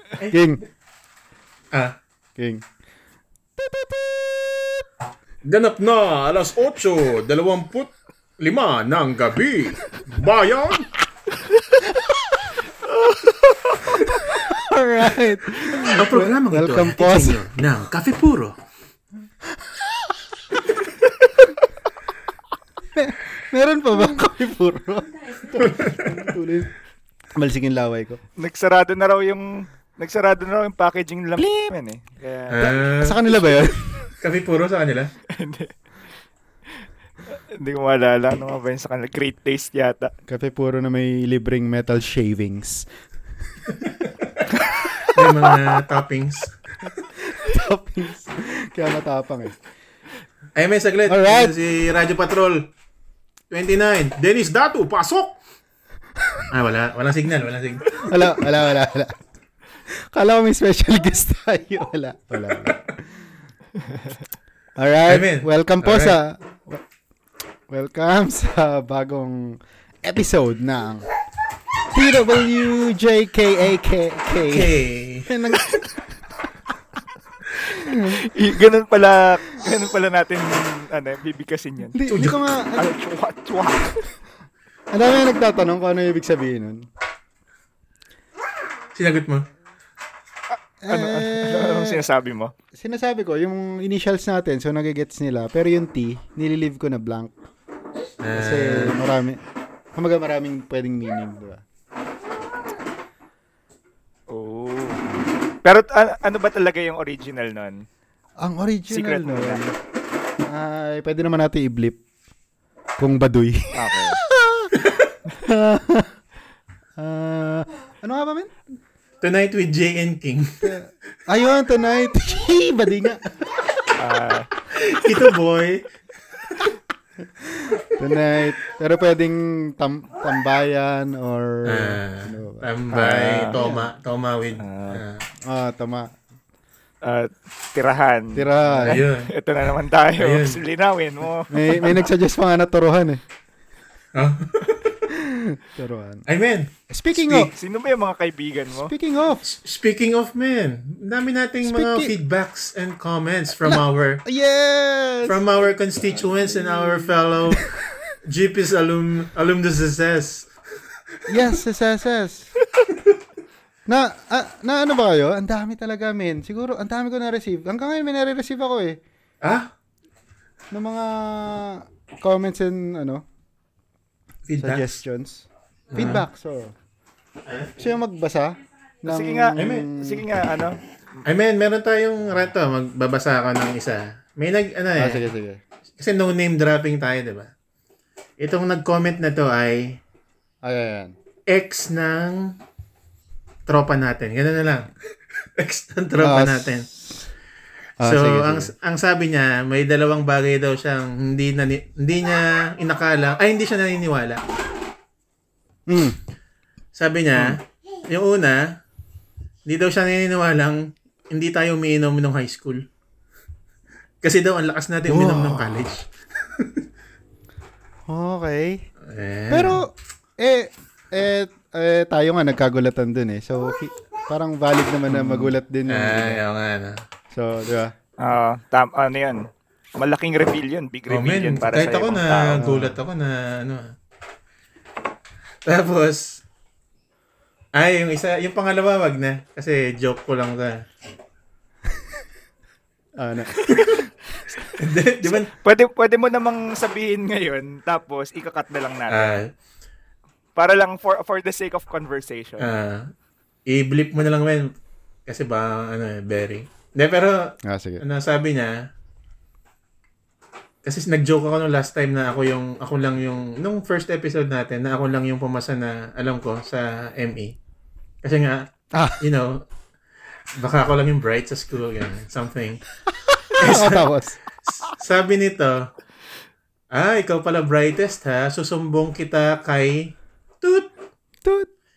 King, Ah, King. Ganap na alas 8.25 ng gabi. Bayan! Alright. Ang programang ito Welcome ay po hatid sa sa- inyo ng Cafe Puro. Meron pa ba kami puro? Tuloy. Malisig yung laway ko. Nagsarado na raw yung nagsarado na raw yung packaging nila Bleep! yan eh. Kaya Ah, Sa kanila ba yun? Cafe Puro sa kanila? hindi ko maalala ano nga ba yun sa kanila. Great taste yata. Kape puro na may libreng metal shavings. May mga toppings. Toppings. Kaya matapang eh. Ay, may saglit. Alright. Ito Si Radyo Patrol. 29. Dennis Datu, pasok! Ah, wala. Walang signal, walang signal. Wala, wala, wala, wala. Kala ko may special guest tayo. Wala, wala, wala. Alright, Amen. welcome po Alright. sa... Welcome sa bagong episode ng TWJKAKK. Okay. Nag- I- Ganun pala, ganun pala natin ano, bibigkasin yan. Hindi hindi ko nga... Ano, chwa, chwa. Ang dami na nagtatanong kung ano yung ibig sabihin nun. Sinagot mo. Ano, ano, ano, anong sinasabi mo? Sinasabi ko, yung initials natin, so nagigets nila. Pero yung T, nililive ko na blank. Kasi marami, kumaga maraming pwedeng meaning, di ba? Oh. Pero an- ano ba talaga yung original nun? Ang original Secret nun, muna. ay pwede naman natin i-blip kung baduy. Okay. Ah, ano nga ba, men? Tonight with JN King. Ayun, tonight. Hee, Badi nga. Ah, Ito, boy. Tonight. Pero pwedeng tam- tambayan or... Ah, ano ba? tambay. Ah. Toma. Toma with... ah, Ah, tama. ah, tirahan. Tira. ah, ayun. Ito na naman tayo. Ayun. Linawin mo. May, may nagsuggest pa nga na turuhan eh. Ah. Turuhan. Ay, men. Speaking of, Speak. Sino ba yung mga kaibigan mo? speaking of, Speaking of men, ang dami nating mga Speaking- feedbacks and comments from our yes! from our constituents and our fellow GPs alum alumnus SS. Yes, yes, yes, yes. na, ah, na ano ba kayo? Ang dami talaga, men. Siguro, ang dami ko na-receive. Hanggang ngayon, may nare-receive ako eh. Ah, Ng mga comments and, ano, feedback. suggestions. Ah. Feedback, so. Gusto nyo magbasa? Ng, Sige nga, Amen. sige nga, ano? Ay men, meron tayong rato magbabasa ako ng isa. May nag ano eh. Ah, sige, sige. Kasi no name dropping tayo, 'di ba? Itong nag-comment na to ay Ayan, ayan. ex ng tropa natin. Ganun na lang. ex ng Ah, tropa s- natin. Ah, so, sige, ang sige. ang sabi niya, may dalawang bagay daw siyang hindi na hindi niya inakala, ay hindi siya naniniwala. Mm. Sabi niya, yung una, hindi daw siya naniniwalang hindi tayo umiinom nung high school. Kasi daw ang lakas natin uminom ng college. Okay. Eh, Pero, eh, eh, eh, tayo nga nagkagulatan dun eh. So, hi- parang valid naman Mm. na magulat din. yung- ay, oo Ah, nga na. So, di ba? Ah, tam, ano yun? Malaking reveal yun. Big Oh, reveal yun man, para kahit sa ako ibang na tao. gulat ako na ano. ah. Tapos, ay, yung isa, yung pangalawa, wag na. Kasi joke ko lang ka. Ano? Di ba? Pwede, pwede mo namang sabihin ngayon, tapos ikakat na lang natin. Ah, para lang for for the sake of conversation. ah, i-blip mo na lang, men. Kasi ba, ano, eh, very. Hindi, pero, Ah, sige. ano sabi niya kasi nag-joke ako nung last time na ako yung ako lang yung nung first episode natin na ako lang yung pumasa na alam ko sa ME. Kasi nga Ah. you know baka ako lang yung bright sa school ganun, something. Oh, tapos. Sabi nito, ah, ikaw pala brightest ha, susumbong kita kay Tut. Tut.